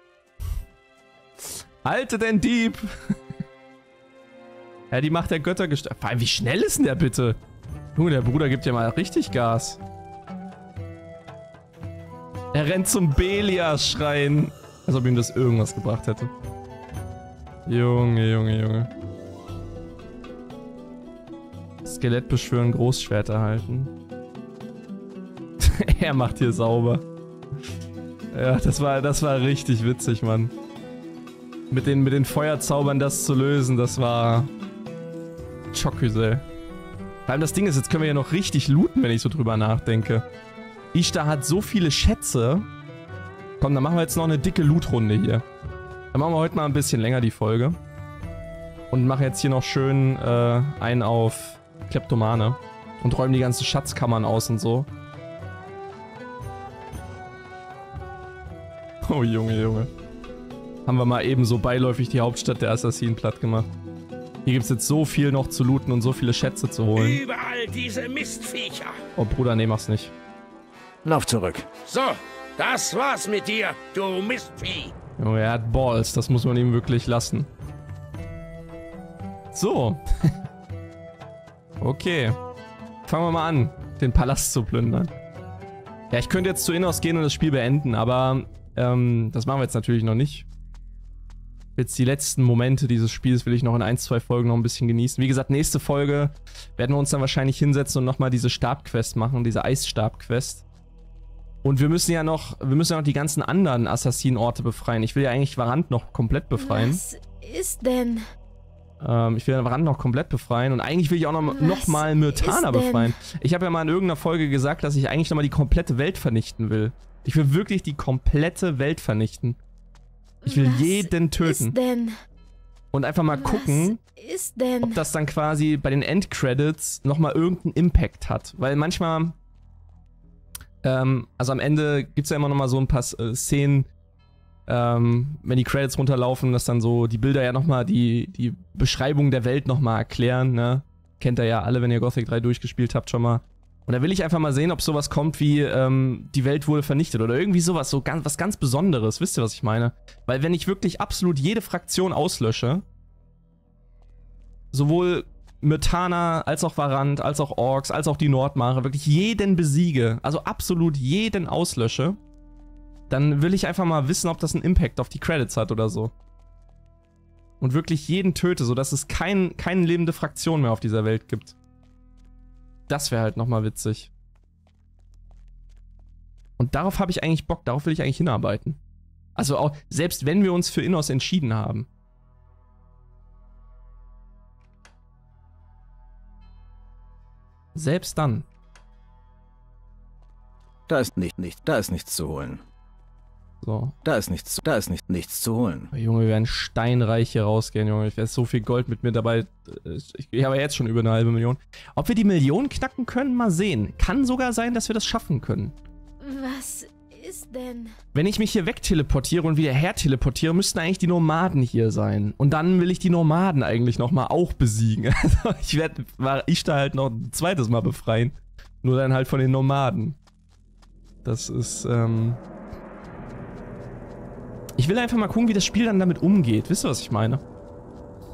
Halte den Dieb! Ja, die Macht der Götter gestört. Vor allem, wie schnell ist denn der bitte? Junge, der Bruder gibt ja mal richtig Gas. Er rennt zum Belia-Schrein. Als ob ihm das irgendwas gebracht hätte. Junge, Junge, Junge. Skelett beschwören, Großschwert erhalten. er macht hier sauber. Ja, das war, das war richtig witzig, Mann. Mit den, mit den Feuerzaubern das zu lösen, das war... Chockhüsel. Vor allem das Ding ist, jetzt können wir ja noch richtig looten, wenn ich so drüber nachdenke. Ishtar hat so viele Schätze. Komm, dann machen wir jetzt noch eine dicke Loot-Runde hier. Dann machen wir heute mal ein bisschen länger die Folge. Und machen jetzt hier noch schön äh, einen auf Kleptomane. Und räumen die ganzen Schatzkammern aus und so. Oh, Junge, Junge. haben wir mal eben so beiläufig die Hauptstadt der Assassinen platt gemacht. Hier gibt es jetzt so viel noch zu looten und so viele Schätze zu holen. Überall diese Mistviecher. Oh Bruder, nee, mach's nicht. Lauf zurück. So, das war's mit dir, du Mistvieh. Junge, er hat Balls, das muss man ihm wirklich lassen. So. okay. Fangen wir mal an, den Palast zu plündern. Ja, ich könnte jetzt zu Innos gehen und das Spiel beenden, aber ähm, das machen wir jetzt natürlich noch nicht. Jetzt die letzten Momente dieses Spiels will ich noch in ein, zwei Folgen noch ein bisschen genießen. Wie gesagt, nächste Folge werden wir uns dann wahrscheinlich hinsetzen und nochmal diese Stabquest machen, diese Eisstabquest. Und wir müssen ja noch, wir müssen ja noch die ganzen anderen Assassinenorte befreien. Ich will ja eigentlich Varant noch komplett befreien. Was ist denn? Ähm, ich will ja Varant noch komplett befreien und eigentlich will ich auch noch, noch mal Myrtana befreien. Ich habe ja mal in irgendeiner Folge gesagt, dass ich eigentlich noch mal die komplette Welt vernichten will. Ich will wirklich die komplette Welt vernichten. Ich will Was jeden töten. Ist denn? Und einfach mal gucken, Ist denn? ob das dann quasi bei den Endcredits nochmal irgendeinen Impact hat. Weil manchmal, ähm, also am Ende gibt es ja immer nochmal so ein paar äh, Szenen, ähm, wenn die Credits runterlaufen, dass dann so die Bilder ja nochmal die, die Beschreibung der Welt nochmal erklären, ne? Kennt ihr ja alle, wenn ihr Gothic 3 durchgespielt habt schon mal. Und da will ich einfach mal sehen, ob sowas kommt wie, ähm, die Welt wurde vernichtet oder irgendwie sowas, so ganz, was ganz Besonderes. Wisst ihr, was ich meine? Weil wenn ich wirklich absolut jede Fraktion auslösche, sowohl Myrtana, als auch Varant, als auch Orks, als auch die Nordmare, wirklich jeden besiege, also absolut jeden auslösche, dann will ich einfach mal wissen, ob das einen Impact auf die Credits hat oder so. Und wirklich jeden töte, sodass es kein, keine lebende Fraktion mehr auf dieser Welt gibt. Das wäre halt nochmal witzig. Und darauf habe ich eigentlich Bock, darauf will ich eigentlich hinarbeiten. Also auch, selbst wenn wir uns für Innos entschieden haben. Selbst dann. Da ist nicht, nicht, da ist nichts zu holen. So. Da ist nichts, da ist nicht, nichts zu holen. Junge, wir werden steinreich hier rausgehen, Junge. Ich werde so viel Gold mit mir dabei. Ich, ich habe jetzt schon über eine halbe Million. Ob wir die Million knacken können, mal sehen. Kann sogar sein, dass wir das schaffen können. Was ist denn? Wenn ich mich hier wegteleportiere und wieder her teleportiere, müssten eigentlich die Nomaden hier sein. Und dann will ich die Nomaden eigentlich nochmal auch besiegen. Also ich werde ich da halt noch ein zweites Mal befreien. Nur dann halt von den Nomaden. Das ist, ähm... Ich will einfach mal gucken, wie das Spiel dann damit umgeht. Wisst ihr, was ich meine?